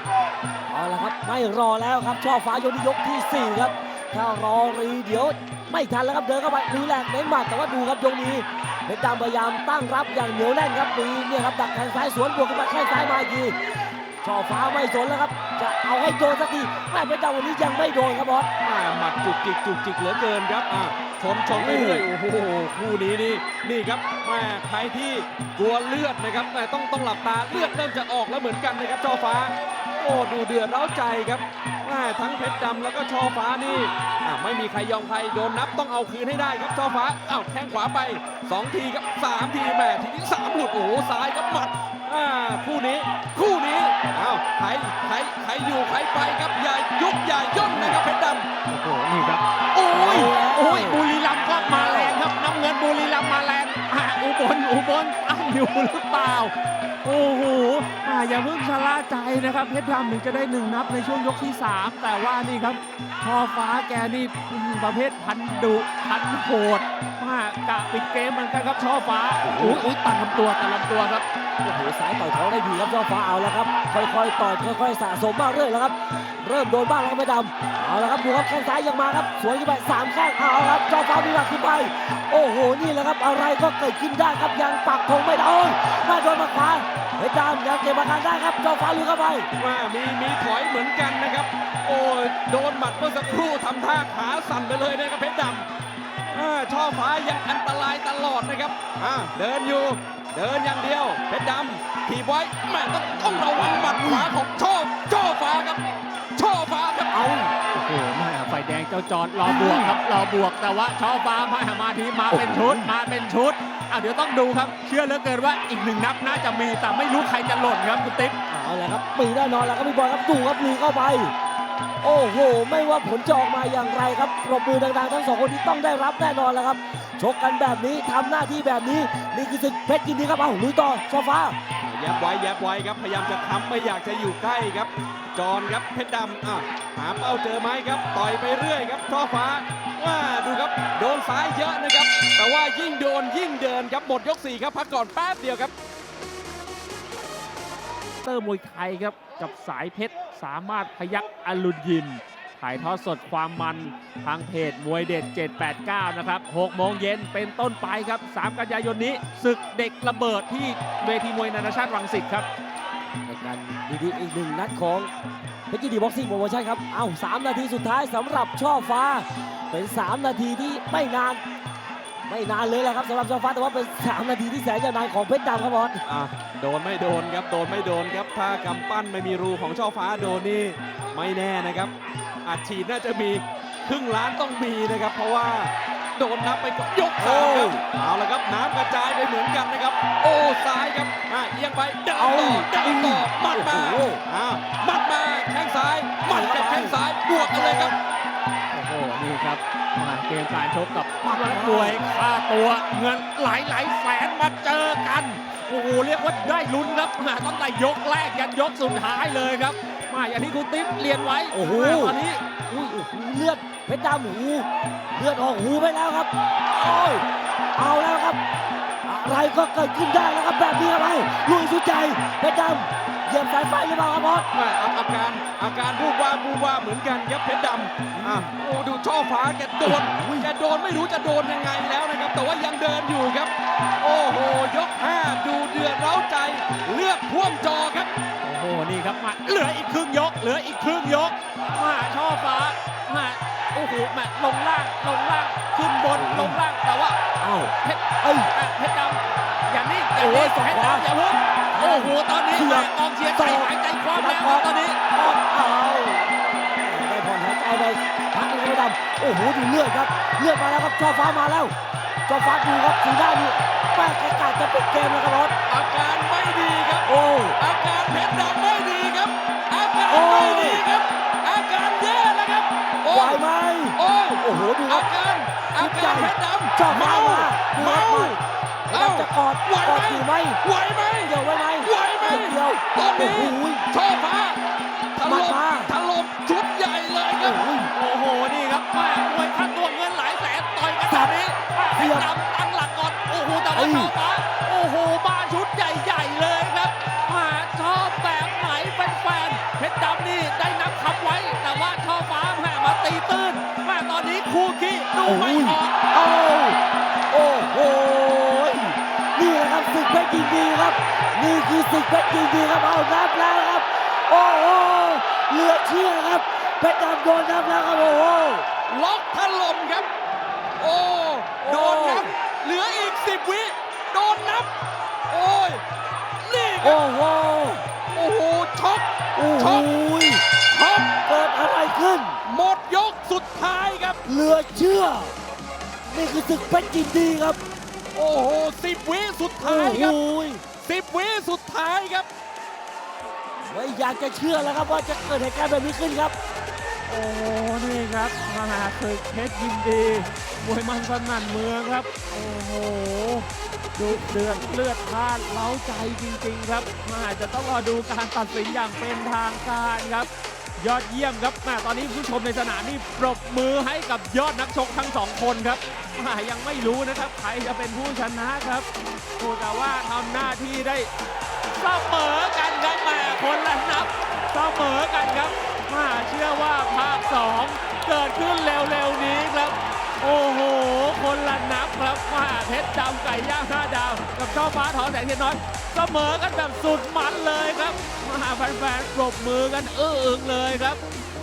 เอาละครับไม่รอแล้วครับช่อฟ้ายกนี้ยกที่ 4 ครับถ้ารอรีเดี๋ยว ไม่ทันแล้วครับเดินเข้าไปลุยแหลกเน้นหมัดแต่ว่าดูครับยกนี้เพชรดำพยายามตั้งรับอย่างเหนียวแน่นครับมีเนี่ยครับดักแทงซ้ายสวนบวกขึ้นมาแข้งซ้ายมาอีกทีช่อฟ้าไม่สนแล้วครับ จะเอาให้โดนสักทีแม่เพชรดำวันนี้ยังไม่โดนครับบอสหมัดจุกจิกจุกจิกเหลือเกินครับอ่าชนชนไปเรื่อยโอ้โหคู่นี้นี่นี่ครับแม่ใครที่กลัวเลือดนะครับแต่ต้องต้องหลับตาเลือดเริ่มจะออกแล้วเหมือนกันนะครับช่อฟ้า โอ้ดูเดือดเร้าใจครับแม่ทั้งเพชรดำแล้วก็ช่อฟ้านี่อ่าไม่มีใครยอมใครโดนนับต้องเอาคืนให้ได้ครับช่อฟ้าอ้าวแข้งขวาไปสองทีครับสามทีแม่ทีนี้สามหลุดโอ้โหซ้ายครับหมัดอ่าคู่นี้ คู่นี้อ้าวใครใครใครอยู่ใครไปครับอย่ายุบอย่าย่นนะครับเพชรดำโอ้โหนี่ครับโอ้ยโอ้ยบุรีรัมย์ก็มาแรงครับน้ำเงินบุรีรัมย์มาแรง อะอุบลอุบลตั้งอยู่หรือเปล่า โอ้โหอะอย่าเพิ่งชะล่าใจนะครับ เพชรดำถึงจะได้หนึ่งนับในช่วงยกที่ 3 แต่ว่านี่ครับช่อฟ้าแกนี่อืมประเภทพันดุพันโหดมากะปิดเกมเหมือนกันครับช่อฟ้าอุ้ยอุ้ยตัดลำตัวตัดลำตัวครับโอ้โหสายต่อยท้องได้ดีครับช่อฟ้าเอาแล้วครับ ค่อยๆต่อยค่อยๆสะสมมาเรื่อยแล้วครับ เริ่มโดนบ้างแล้วครับไม่ดำ เอาละครับดูครับแข้งซ้ายยังมาครับ สวนขึ้นไปสามแข้งเอาครับช่อฟ้ามีหลักขึ้นไป โอ้โหนี่แหละครับอะไรก็เกิดขึ้นได้ครับยังปักธงไม่ได้โอ้ยมาโดนมาขวาเพชรดำยังเก็บอาการได้ครับช่อฟ้าลุยเข้าไปว่ามีมีถอยเหมือนกันนะครับ โอ้ยโดนหมัดเมื่อสักครู่ทำท่าขาสั่นไปเลยนะครับเพชรดำช่อฟ้ายังอันตรายตลอดนะครับเดินอยู่เดินอย่างเดียวเพชรดำถีบไว้แม่ต้องต้องระวังหมัดขวาของช่อช่อฟ้าครับ เจ้าจอดรอบวกครับรอบวกแต่ว่าช่อฟ้ามามาทีมาเป็นชุดมาเป็นชุดอะเดี๋ยวต้องดูครับ เชื่อเหลือเกินว่าอีกหนึ่งนับน่าจะมีแต่ไม่รู้ใครจะหล่นครับคุณติ๊บเอาละครับมีแน่นอนแล้วครับพี่บอยครับดูครับลุยเข้าไป โอ้โห ไม่ว่าผลจะออกมาอย่างไรครับปรบมือดังๆทั้งสองคนนี้ต้องได้รับแน่นอนแล้วครับ ชกกันแบบนี้ทำหน้าที่แบบนี้นี่คือศึกเพชรยินดีครับเอาลุยต่อช่อฟ้าแยบไว้แยบไว้ครับพยายามจะค้ำไม่อยากจะอยู่ใกล้ครับ จอนครับเพชรดำอะหาเป้าเจอไหมครับต่อยไปเรื่อยครับช่อฟ้าว่าดูครับโดนซ้ายเยอะนะครับ แต่ว่ายิ่งโดนยิ่งเดินครับหมดยกสี่ครับพักก่อนแป๊บเดียวครับ เตอร์มวยไทยครับ กับสายเพชรสามารถพยักอรุณยิมถ่ายทอดสดความมันทางเพจมวยเด็ด 789 นะครับ6โมงเย็นเป็นต้นไปครับ 3 กันยายนนี้ศึกเด็กระเบิดที่เวทีมวยนานาชาติรังสิตครับในการดีๆอีกหนึ่งนัดของเพชรยินดีบ็อกซิ่งโปรโมชั่นครับ เอาสามนาทีสุดท้ายสำหรับช่อฟ้า เป็น 3 นาทีที่ไม่นาน ไม่นานเลยแหละครับสำหรับช่อฟ้าแต่ว่าเป็น 3 นาทีที่แสนยาวนานของเพชรดำครับบอลอะโดนไม่โดนครับโดนไม่โดนครับ ถ้ากำปั้นไม่มีรูของช่อฟ้าโดนนี่ไม่แน่นะครับอาจฉีดน่าจะมีครึ่งล้านต้องมีนะครับ เพราะว่าโดนนับไปก่อนยกสามครับเอาละครับน้ำกระจายไปเหมือนกันนะครับ โอ้ซ้ายครับอะเอียงไปเดินต่อเดินต่อหมัดมาโอ้โหอะหมัดมาแข้งซ้ายหมัดกับแข้งซ้ายบวกกันเลยครับ โอ้โหนี่ครับมาเกมการชกกับนักมวยค่าตัวเงินหลายหลายๆแสนมาเจอกัน โอ้โหเรียกว่าได้ลุ้นครับมาตั้งแต่ยกแรกยันยกสุดท้ายเลยครับมาอย่างที่คุณติ๊บเรียนไว้โอ้โหมาตอนนี้อุ้ยโอ้โหเลือดเพชรดำหูเลือดออกหูไปแล้วครับโอ้ยเอาแล้วครับ อะไรก็เกิดขึ้นได้แล้วครับแบบนี้ครับเอาลุยสุดใจเพชรดำ เหยียบสายไฟหรือเปล่าครับบอสแม่อาอาการอาการบูบว่าบบูบว่าบเหมือนกันครับเพชรดำอะโอ้ดูช่อฟ้าแกโดนแกโดนไม่รู้จะโดนยังไงแล้วนะครับ แต่ว่ายังเดินอยู่ครับ โอ้โหยกห้าดูเดือดเร้าใจ เลือดท่วมจอครับ โอ้โหนี่ครับมาเหลืออีกครึ่งยก เหลืออีกครึ่งยกมาช่อฟ้ามาโอ้โหมาลงล่างลงล่างขึ้นบนลงล่างแต่ว่าเอ้าเพชรเอ้ยอะเพชรดำอย่านิ่งอย่าโอ้นิ่ยงสองเพชรขวาดำอย่าเพิ่ง โอ้โหตอนนี้เสือกแม่กองเชียร์ใจหายใจคว่ำแล้วครับตอนนี้เอาเอาได้ผ่อนหายใจไปพักหนึงครับเพชรดำโอ้โหดูเลือดครับ เลือดมาแล้วครับช่อฟ้ามาแล้วช่อฟ้าดูครับสีหน้านี่แม่กกาจะปิดเกมแล้วครับบอสอาการไม่ดีครับโอ้อาการเพชรดำไม่ดีครับ อาการโอ้ไม่ดีครับ อาการแย่แล้วครับโอ้ไหวยไหมโอ้ยโอ้โหดูคอารับการอาการเพชรดำชอบมาเมามาดูครับเมาเพชรดำจะ กอดไหวกอไหมดอยู่ไหมไหวไหมเกี่ยวไว้ไหมไหวไหมไม่เกี่ยวตอนนี้โอ้โหช่อฟ้าถหมัล่ดมมาถล่มชุดใหญ่เลยครับโอ้ยโอ้โหนี่ครับแม่มวยค่าตัวเงินหลายแสนต่อยกันแบบนี้เพชรดำตั้งหลักก่อนโอ้โหแต่ว่าช่อฟ้าโอ้โหมาชุดใหญ่ๆเลยครับมาชอบแบบไหนแฟนๆเพชรดำนี่ได้นับคำไว้ แต่ว่าช่อฟ้าแม่มาตีตื้นแม่ตอนนี้คู่ขี้ดูไม่ออกเอาโอ้โหนี่แหละครับ ศึกเพชรยินดีครับ นี่คือศึกเพชรยินดีครับเอานับแล้วครับ โอ้โหเหลือเชื่อครับเพชรดำโดนนับแล้วครับโอ้โหล็อกถล่มครับ โอ้โดนนับเหลืออีกสิบวิโดนนับ โอ้ยนี่ครัโอ้บโหโอ้โหช็อกโอ้โหช็อกเกิดอะไรขึ้น หมดยกสุดท้ายครับ เหลือเชื่อ นี่คือศึกเพชรยินดีครับ โอ้โหสิบวิสุดโอ้ท้ายโหครับสิบวิสุดท้ายครับไม่อยากจะเชื่อแล้วครับว่าจะเกิดเหตุการณ์แบบนี้ขึ้นครับ โอ้โหนี่ครับมหาศึกเพชรยินดีมวยมันสนั่นเมืองครับ โอ้โหดุเดือดเลือดพล่านเล้าใจจริง ๆ ครับมาอาจจะต้องรอดูการตัดสินอย่างเป็นทางการครับ ยอดเยี่ยมครับแม่ตอนนี้ผู้ชมในสนามนี่ปรบมือให้กับยอดนักชกทั้งสองคนครับแม่ยังไม่รู้นะครับใครจะเป็นผู้ชนะครับโอ้แต่ว่าทำหน้าที่ได้เสมอกันครับแม่คนละนับเสมอกันครับแมาเชื่อว่าภาคสองเกิดขึ้นเร็วๆนี้ครับ โอ้โห คนละนับครับมาเพชรดำไก่ย่างห้าดาว กับช่อฟ้าถอนแสงเทียนน้อย เสมอกันแบบสุดมันเลยครับมาแฟนๆปรบมือกันอื้ออึงเลยครับ